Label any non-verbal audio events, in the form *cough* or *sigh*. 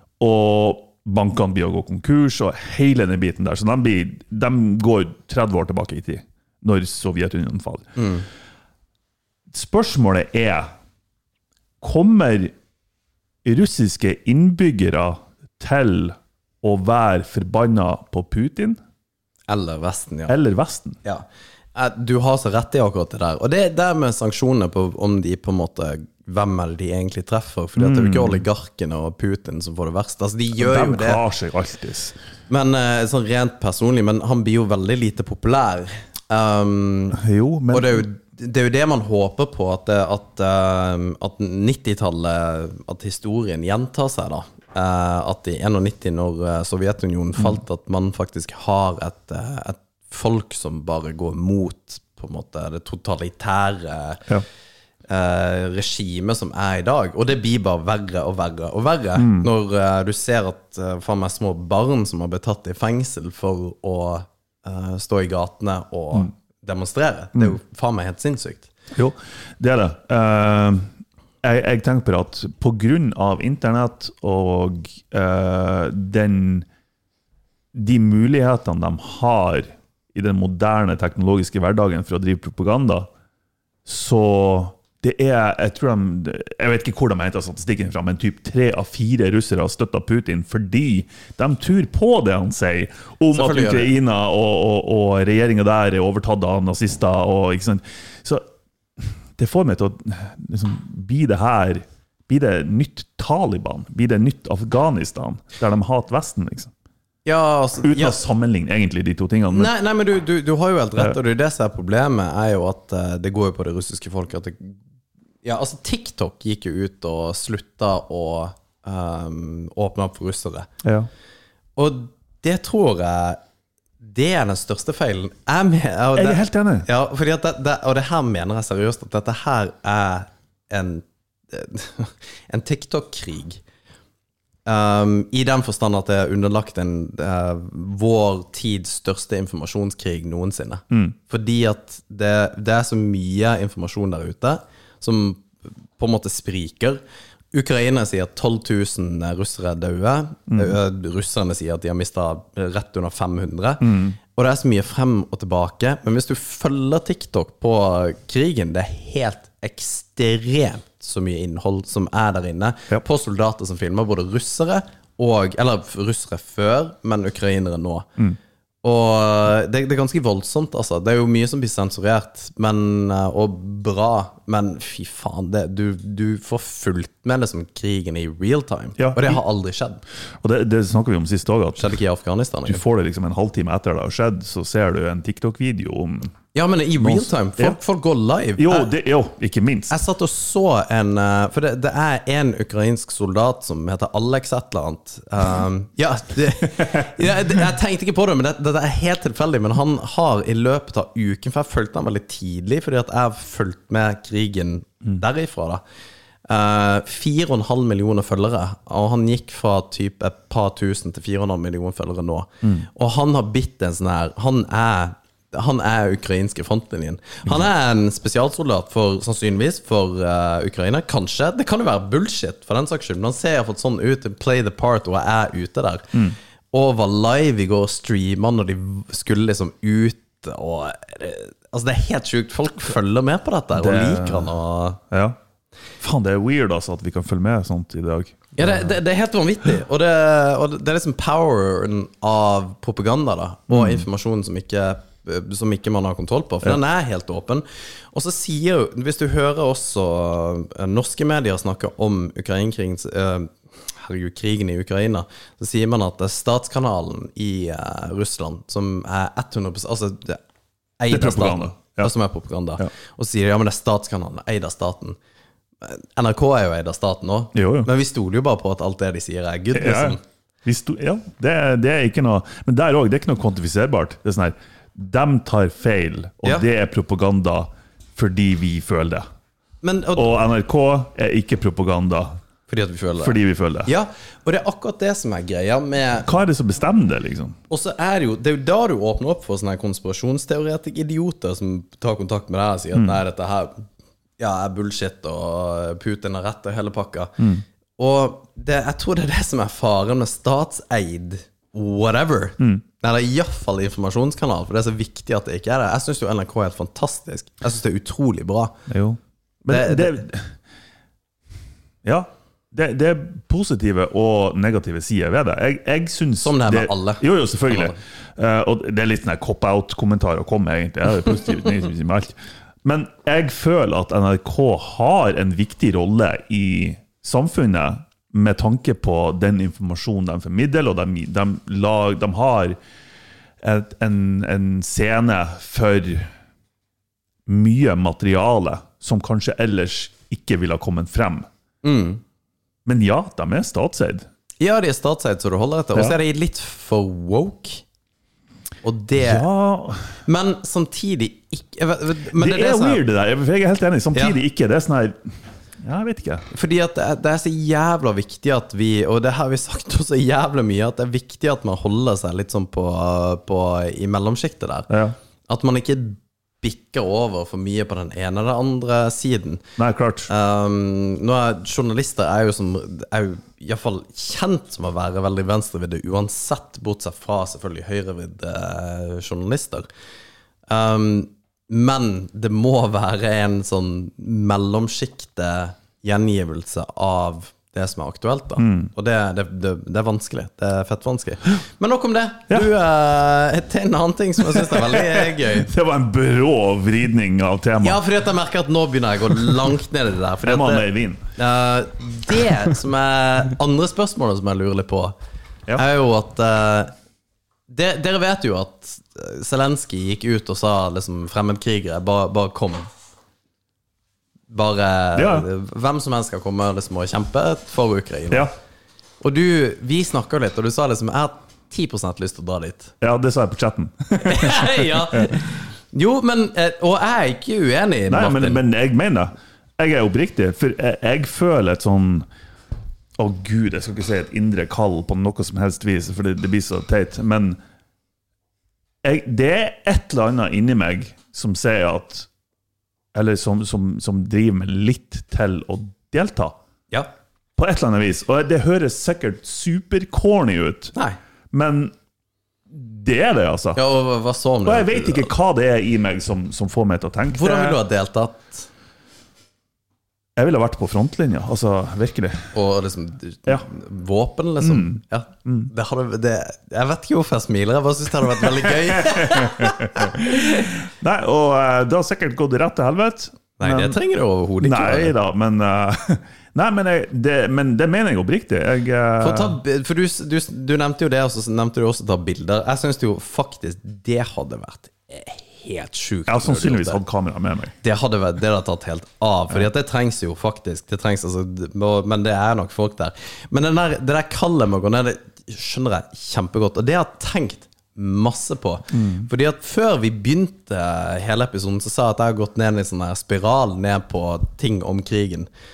Og bankene blir å gå konkurs, og hele den biten der. Så de, blir, de går 30 år tilbake i tid, når Sovjetunionen faller. Mm. Spørsmålet er Kommer russiske innbyggere til å være forbanna på Putin Eller Vesten, ja. eller Vesten? Ja. Eh, Du har så rett i akkurat det der. Og det er der med sanksjoner på om de på en måte hvem er det de egentlig treffer? Fordi at det er jo ikke oligarkene og Putin som får det verst. Altså, de gjør De jo det, klarer seg alltids. men eh, sånn rent personlig. Men han blir jo veldig lite populær. Um, Jo, men og det er jo det er jo det man håper på, at, det- at, eh, at 90-tallet At historien gjentar seg, da. Eh, At i 91, når eh, Sovjetunionen falt, at man faktisk har et, eh, et folk som bare går mot på en måte det totalitære Ja. eh, regimet som er i dag. Og det blir bare verre og verre og verre. Mm. Når eh, du ser at eh, faen meg små barn som har blitt tatt i fengsel for å eh, stå i gatene og Mm. demonstrere. Det er jo faen meg helt sinnssykt. Jo, det er det. Eh, jeg, jeg tenker på det at på grunn av internett og eh, den De mulighetene de har i den moderne teknologiske hverdagen for å drive propaganda, så det er Jeg tror de, jeg vet ikke hvor de henter statistikken fra, men typ tre av fire russere støtter Putin fordi de tror på det han sier om at Selvfølgelig gjør de. Ukraina og, og, og regjeringa der er overtatt av nazister. Og, ikke sant? Så det får meg til å liksom, Blir det her Blir det nytt Taliban? Blir det nytt Afghanistan, der de hater Vesten? liksom? Ja, altså, Uten ja. å sammenligne egentlig de to tingene. Men Nei, nei, men du, du, du har jo helt rett, og det er jo det som er problemet, er jo at eh, det går jo på det russiske folket at det, Ja, altså, TikTok gikk jo ut og slutta å um, åpne opp for russere. ja. Og det tror jeg Det er den største feilen. Jeg, mener, og jeg det- er helt enig. ja, fordi at det, det, og det her mener jeg seriøst, at dette her er en, *laughs* en TikTok-krig. Um, I den forstand at det er underlagt en, eh, vår tids største informasjonskrig noensinne. Fordi at det, det er så mye informasjon der ute som på en måte spriker. Ukraina sier 12 000 russere er døde. Eh, Russerne sier at de har mista rett under 500. Og det er så mye frem og tilbake. Men hvis du følger TikTok på krigen, det er helt ekstremt så mye innhold som er der inne. På soldater som filmer, både russere og Eller russere før, men ukrainere nå. Mm. Og det, det er ganske voldsomt, altså. Det er jo mye som blir sensurert, men, eh, og bra. Men fy faen, det, du, du får fulgt med liksom krigen i real time. Ja. Og det har aldri skjedd. Og det, det snakka vi om sist òg, at Skjedde ikke i Afghanistan. du Ikke? får det liksom en halvtime etter det har skjedd, så ser du en TikTok-video om Ja, men i real time. Folk, folk går live. Eh, Jo, Jeg- det, jo ikke minst. Jeg satt og så en eh, For det, det er en ukrainsk soldat som heter Alex et eller annet. Um, *laughs* ja, det, ja, det, jeg tenkte ikke på det, men det- dette er helt tilfeldig. Men han har i løpet av uken For jeg fulgte han veldig tidlig, fordi at jeg har fulgt med krigen derifra. da eh, 4,5 millioner følgere, og han gikk fra typ et par tusen til 4,5 millioner følgere nå. Og han har bitt en sånn her Han er han er ukrainsk i frontlinjen. Han er en spesialsoldat for, sannsynligvis for eh, Ukraina. Kanskje. Det kan jo være bullshit, for den saks skyld, men han ser iallfall sånn ut. Play the part og er ute der. Og var live i går og streama når de skulle liksom ut og Altså, det er helt sjukt. Folk følger med på dette og Det- liker han og Ja. Faen, det er weird altså at vi kan følge med sånt i dag. Ja, det, det, det er helt vanvittig. Og det, og det er liksom poweren av propaganda da Mm. og informasjonen som ikke som ikke man har kontroll på, for den er helt åpen. Og så sier jo, hvis du hører også eh, norske medier snakke om Ukrainkrigens eh, Herregud, krigen i Ukraina, så sier man at det er statskanalen i eh, Russland som er 100 Altså, det eier Det er propaganda. staten. Ja. Ja. Som er propaganda. Ja. Og sier ja, men det er statskanalen, eid av staten. NRK er jo eid av staten òg, Jo, jo. men vi stoler jo bare på at alt det de sier, er good. Ja, Liksom. Vi sto, ja det, er- det er ikke noe Men der òg, det er ikke noe kvantifiserbart. Det er sånn her De tar feil, og Ja. det er propaganda fordi vi føler det. Men, og, Og NRK er ikke propaganda fordi at vi føler det. fordi vi føler det. Ja, og det er akkurat det som er greia med Hva er det som bestemmer det, liksom? Og så er det jo Det er jo da du åpner opp for sånne her konspirasjonsteoretikk-idioter som tar kontakt med deg og Mm. sier at nei, dette her ja, er bullshit, og Putin har rett og hele pakka. Mm. Og det, jeg tror det er det som er faren med statseid whatever. Mm. Nei, det er iallfall informasjonskanal, for det er så viktig at det ikke er det. Jeg syns jo NRK er helt fantastisk. Jeg syns det er utrolig bra. Jo. Men det, Det- Ja. Det, det er positive og negative sider ved det. Jeg, jeg syns Som det er med alle. Jo, jo, selvfølgelig. Som Eh, og det er litt sånn her cop out-kommentar å komme med, egentlig. Ja, Det er positivt *laughs* negativt med alt. Men jeg føler at NRK har en viktig rolle i samfunnet med tanke på den informasjonen de formidler, og de, de, lag, de har et, en, en scene for mye materiale som kanskje ellers ikke ville ha kommet frem. Men ja, de er statseid. Ja, de er statseid, så du holder etter. Og så Ja. er de litt for woke. Og det Ja, Men samtidig ikke jeg vet- vet- men det, er som weird, det der. for Jeg er helt enig. Samtidig Ja. ikke. Det er sånn her ja, Jeg vet ikke. Fordi at det er, det er så jævla viktig at vi Og det har vi sagt *laughs* også jævla mye, at det er viktig at man holder seg litt sånn på, på i mellomsjiktet der. Ja. At man ikke bikker over for mye på den ene eller andre siden. Nei, klart. Um, nå er, journalister er jo, som, er jo i hvert fall kjent som å være veldig venstrevridde uansett, bortsett fra selvfølgelig høyrevridde eh, journalister. Um, men det må være en sånn mellomsjikte gjengivelse av det som er aktuelt, da. Mm. Og det, det, det, det er vanskelig. Det er fett vanskelig. *gasps* Men nok om det. Du, eh, til en annen ting som jeg syns er veldig gøy. Det var en brå vridning av Ja, temaet. fordi at jeg merker at nå begynner jeg å gå langt ned i det der. Fordi Jeg må at ha det- mer vin. Eh, det som er andre spørsmålet som jeg lurer litt på, Ja. er jo at eh, de, Dere vet jo at eh, Zelenskyj gikk ut og sa liksom fremmedkrigere, bare, bare kom. Bare Ja. Hvem som helst skal komme liksom, og kjempe for Ukraina. Ja. Og du, vi snakka litt, og du sa liksom Jeg har 10 lyst til å dra *laughs* dit. ja, det sa jeg på chatten. ja. Jo, men eh, Og jeg er ikke uenig, Nei, Martin. men, men jeg mener det. Jeg er oppriktig, for jeg, jeg føler et sånn Å gud, jeg skal ikke si et indre kall på noe som helst vis, for det, det blir så teit. Men jeg, det er et eller annet inni meg som sier at Eller som, som, som driver meg litt til å delta, ja. på et eller annet vis. Og det høres sikkert supercorny ut, Nei. men det er det, altså. Ja, og hva så om Og det? jeg vet ikke Eh, hva det er i meg som, som får meg til å tenke Hvordan vil du det. ha deltatt? Jeg ville vært på frontlinja, altså virkelig. Og liksom Ja. Mm. våpen, liksom. Ja. Det hadde, det, jeg vet ikke hvorfor jeg smiler, jeg bare syns det hadde vært veldig gøy. *laughs* Nei, og eh, det har sikkert gått rett til helvete. Nei, det men, trenger du overhodet ikke. Nei gjøre. da, men eh, *laughs* Nei, men, jeg, det, men det mener jeg oppriktig. Jeg, eh, For, å ta, bi- for du, s- du, s- du nevnte jo det, og så nevnte du også å ta bilder. Jeg syns jo faktisk det hadde vært helt sjukt. jeg har om du gjort sannsynligvis det. hatt kamera med meg. Det hadde, vært, det hadde tatt helt av, Fordi at det trengs jo faktisk. Det trengs, altså, d- må- men det er nok folk der. Men den der, det der kallet med å gå ned, det skjønner jeg kjempegodt. Og det har jeg tenkt masse på. Fordi at før vi begynte hele episoden, så sa jeg at jeg har gått ned i en sånn her spiral ned på ting om krigen.